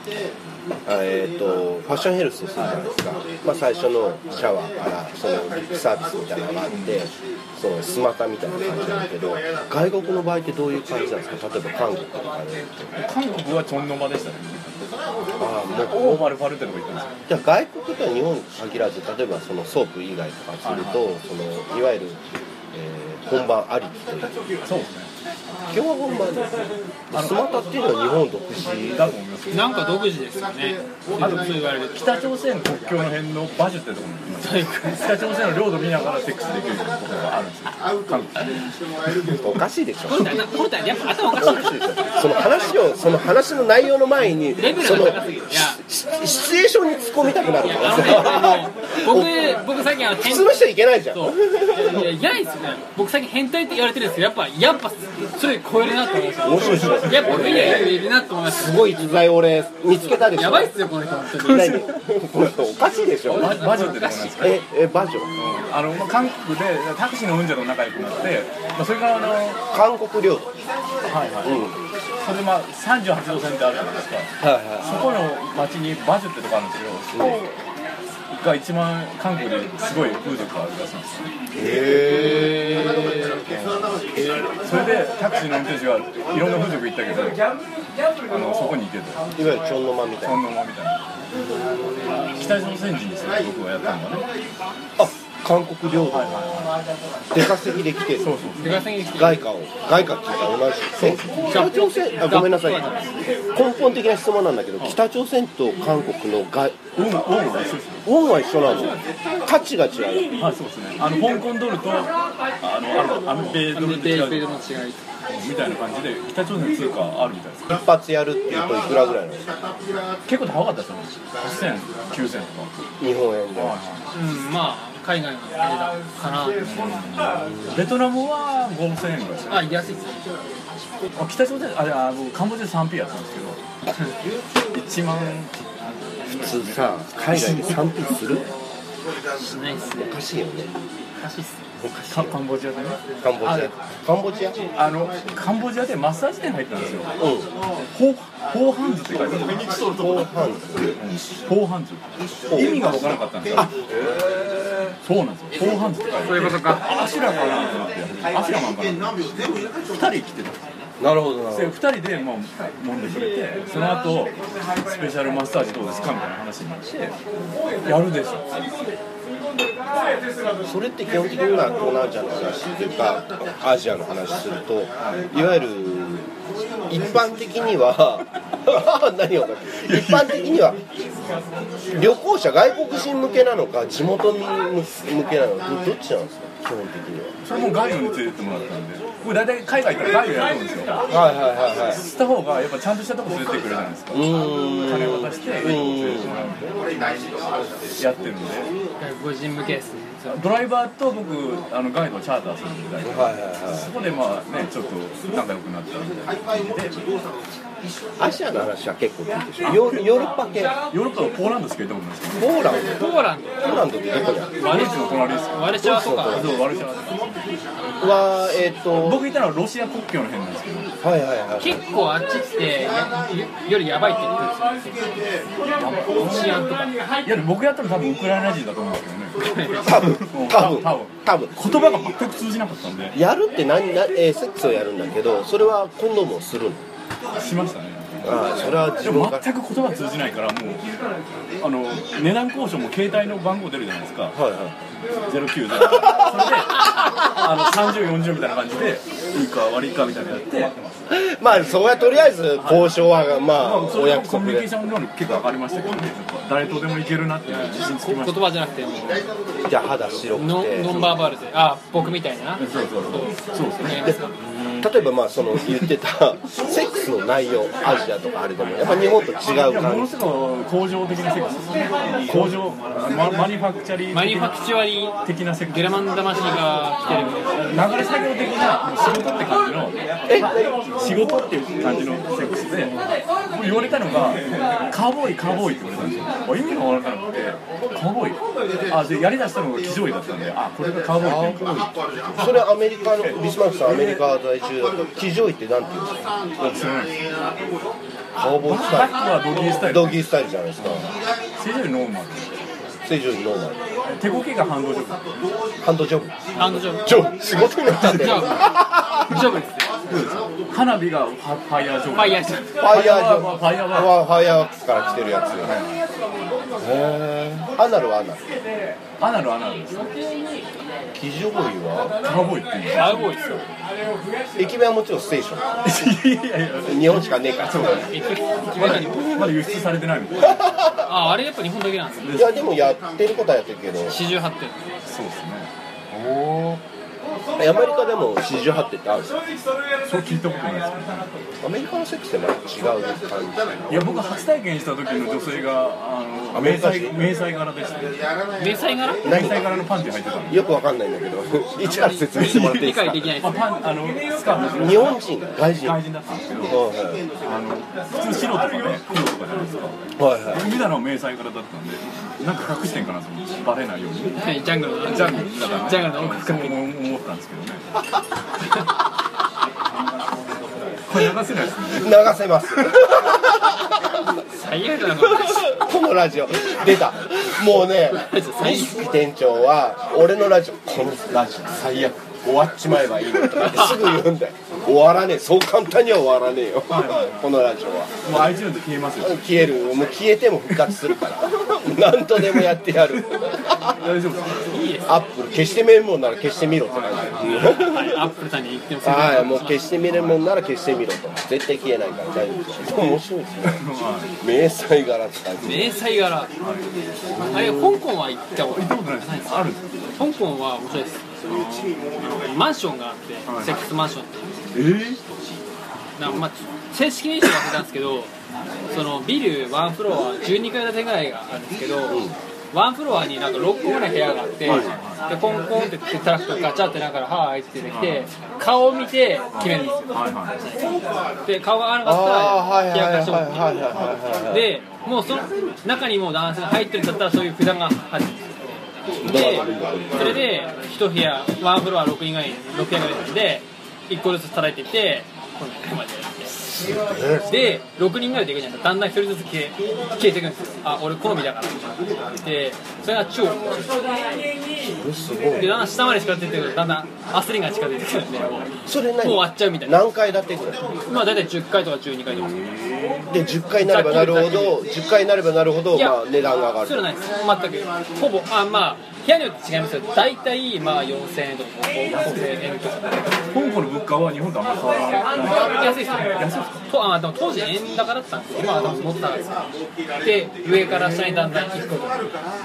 えー、とファッションヘルスするじゃないですか、まあ、最初のシャワーからそのサービスみたいなのがあってそのスマタみたいな感じなんだけど外国の場合ってどういう感じなんですか例えば韓国とかで韓国はチョンノマでしたねああもうオーバルファルテのが行ったんですよじゃあ外国とは日本に限らず例えばそのソープ以外とかすると、そのいわゆる、えー本番ありきというそうですね基本は本番ですよスマタっていうのは日本独自だと思いますなんか独自ですよね。あと普通言われると。北朝鮮国境の辺の馬術ってところに行きました北朝鮮の領土見ながらセックスできるところがあるんですよ韓国おかしいでしょコルタね、コルタやっぱ頭おかしい おかしいでしょその話をその話の内容の前にレベそルのが高すぎる。いや、シシチュエーションに突っ込みたくなるいからや、あさの ね、あの、僕、僕最近あの、普変通の人はいけないじゃんそう。いや、いやいですよね。僕最近変態って言われてるんですけど、やっぱ、やっぱ、それ超えるなって思いました。面白いでしょやっぱ、上にはいるなって思いましすごい逸材俺見つけたでた。しょやばいっすよ、この人、本当に。何この人おかしいでしょ馬馬術ってところなんですよええ馬女あの、まあ、韓国でタクシーの運者と仲良くなって、まあ、それからあの、は韓国領土いはいうんそれでまあ38度線ってあるじゃないですかはいはいそこの町に馬術ってとこあるんですけどそこが一番韓国ですごい風俗があるらしいんですよへそれでタクシーの運転手がいろんな風俗行ったけどあのそこに行けとえいわゆるチョンの間みたいそなんなまみたいな北朝鮮人ですね僕はやったのがねあ韓国領土出稼ぎで来てるそうそう 出稼ぎに来て外貨を外貨っていうか同じ北朝鮮あごめんなさい根本的な質問なんだけど北朝鮮と韓国の外オウムオウムは一緒ですねウォンは一緒なの価値が違うはいそうですねあの香港ドルとあのアメ米ドルでと米違米うの違いみたいな感じで北朝鮮通貨あるみたいです一発やるっていうといくらぐらいなの結構高かったですよ8000、9000と日本円でうんまあ海外の値段かなかベトナムは5000円ぐらいですあ安いっすあ北朝鮮あれあ僕カンボジア 3P やったんですけ ど1万普通さ海外で賛否するしないっすねおかしいよねおかしいっすねカカンボジアでねカンボジアカンボジアうんあのカンボジアでマッサージ店入ったんですよホーホーハンズって書いてある後半ホーハンズ意味が分からなかったんですよそうなんですよホーハンズって書いてあるそういうことかアシュラかなと思ってアシュラマンかなと思って2人来てたんですよなるほどなで2人でもう揉んでくれてその後スペシャルマッサージどうですかみたいな話になってやるでしょそれって基本的には東南アジアの話というかアジアの話するといわゆる一般的には 何をか一般的には旅行者外国人向けなのか地元民向けなのかどっちなんですか基本的にそれもガイドに連れてってもらったんで僕大体海外行ったらガイドやるんですよははいはいはいはいした方がやっぱちゃんとしたとこ連れてってくれるじゃないですかうーん金渡していいとこ連れてってもらうんでやってるんで外国人向けですねドライバーと僕あのガイドをチャーターするんで大体はいはいはいそこでまあねちょっと仲良くなったみたいな感じでアジアの話は結構聞いてしまうヨーヨーロッパ系ヨーロッパのポーランドしか行ったことないですけどポーランドポーランポーランドってどこにあるドワルシャワの隣ですよワルシャワとかそうワルシャワはえっ、と僕行ったのはロシア国境の辺なんですけどはいはいはい結構あっちってよよりやばいって言ってるんですよ治安とかいやでも僕やったら多分ウクライナ人だと思うんですけどね多分多分多分多分言葉が全く通じなかったんでやるって何な、えーセックスをやるんだけどそれは今度もするのしましたねああそれはで自分もから全く言葉通じないからもうあの値段交渉も携帯の番号出るじゃないですかはいは090それであの3040みたいな感じでいいか悪いかみたいなのやって、いまあそこはとりあえず交渉はままああ、そおれでも約コ束ミュニケーでション能力結構上がりましたけどねやっぱ誰とでもいけるなっていう自信つきまし言た葉じゃなくてもうじゃあ肌白くノてンノンバーバルであ僕みたいなそうそうそうそうですね違いますか例えばまあその言って たセックスの内容アジアとかあれでもやっぱ日本と違いうやもの感じすごく工場的なセックスですね工場ママニファクチャリマニフーァクチュアリー的なセックスゲラマン魂が来てるみたいな流れ作業的な仕事って感じのえ仕事っていう感じのセックスで僕言われたのがカーボーイカーボーイって言われたんですよ意味が分からなくてカーボーイあでやりだしたのが騎乗位だったんであこれがカーボーイっていうのかそれアメリカのビスマルクさんアメリカ在住だと騎乗位ってなんていうんですか知らないですカーボンスタバックイはドギースタイルルドギースタイルじゃないですか正常にノーマル正常にノーマル手こけがハンドジョブハンドジョブハンドジョブジョブ仕事になっちゃってジるョブジョブです花火がファファイヤージョブファイヤージョブファイヤージョブファイヤーははファイヤーワークスから来てるやつ。へーアナルはアナル。アナルアナルです騎乗位はカーボーイっていうアウボーイですよ駅弁はもちろんステーショの いやいやン。日本しかねえから。え結構まだ中にまだ輸出されてないみたいなああれやっぱ日本だけなんですねいやでもやってることはやってるけど、四十八点そうですねアメリカでも四十八点ってあるんですよ。そう聞いたことないですアメリカのセックスってまた違う感いや僕初体験した時の女性があのアメ迷リカ彩人迷彩柄でしたね迷彩柄じ。迷何彩柄のパンテ履いてたんでが？よくわかんないんだけど、 一から説明してもらっていい理です解かで？きないであパンあのスカーフ日本人、外人。外人だったんですけどはいあの普通白とかね黒とかじゃないですかはいはい。僕見たのは迷彩柄だったんでなんか隠してんかなと思ってバレないようにすはいジャングルのジャングルだからジャングルの音楽そう思ったんですけどねこれ流せないですね流せます。最悪だなここれのラジオ出たもうね錦店長は俺のラジオこのラジオ最悪終わっちまえばいいのとかってすぐ言うんだよ終わらねえそう簡単には終わらねえよこのラジオはもう iTunes で消えますよ消えるもう消えても復活するから何とでもやってやる大丈夫ですいいですアップル消してみるもんなら消してみろって感じはいアップルさんに言ってもはいもう消してみるもんなら消してみろと絶対消えないから大丈夫です面白いですね迷彩柄って感じ迷彩柄あれ香港は行ったこと行ったことないですあるんです香港は面白いですマンションがあってセックスマンションってえーなんかまあ正式名称忘れたんですけどそのビルワンフロア12階建てぐらいがあるんですけど、ワンフロアになんか6個ぐらい部屋があって、でコンコンって叩くとガチャってなんかはい」って出てきて顔を見て決めるんですよはいはいで顔が合わなあかったあはいらは冷いはいやはいかしてもらはいはいはいってでもうその中にもう男性が入ってるんだったらそういう札が入ってるんですよでそれで1部屋ワンフロア6人ぐらい6部屋ぐらいなんで1個ずつ叩いていってこの辺までやってで6人ぐらいでいくじゃないですかだんだん1人ずつ消え消えていくんですよあ俺好みだからみたいなでそれが超れすごでいだんだん下まで近づいてくるとだんだんアスリンが近づいてくるんでもうそれ何もう終わっちゃうみたいな何回だってぐらいまあ大体10回とか12回とかで10回になればなるほど10回になればなるほど、いやまあ、値段が上それがはるないです全くほぼあまあ部屋によって違いますけど大体まあ4000円とか5000円とか香港の物価は日本とあんまり変わらない安いですねとあでも当時円高だったんですよ今は多分持ってたんですよで上から下にだんだん1個とか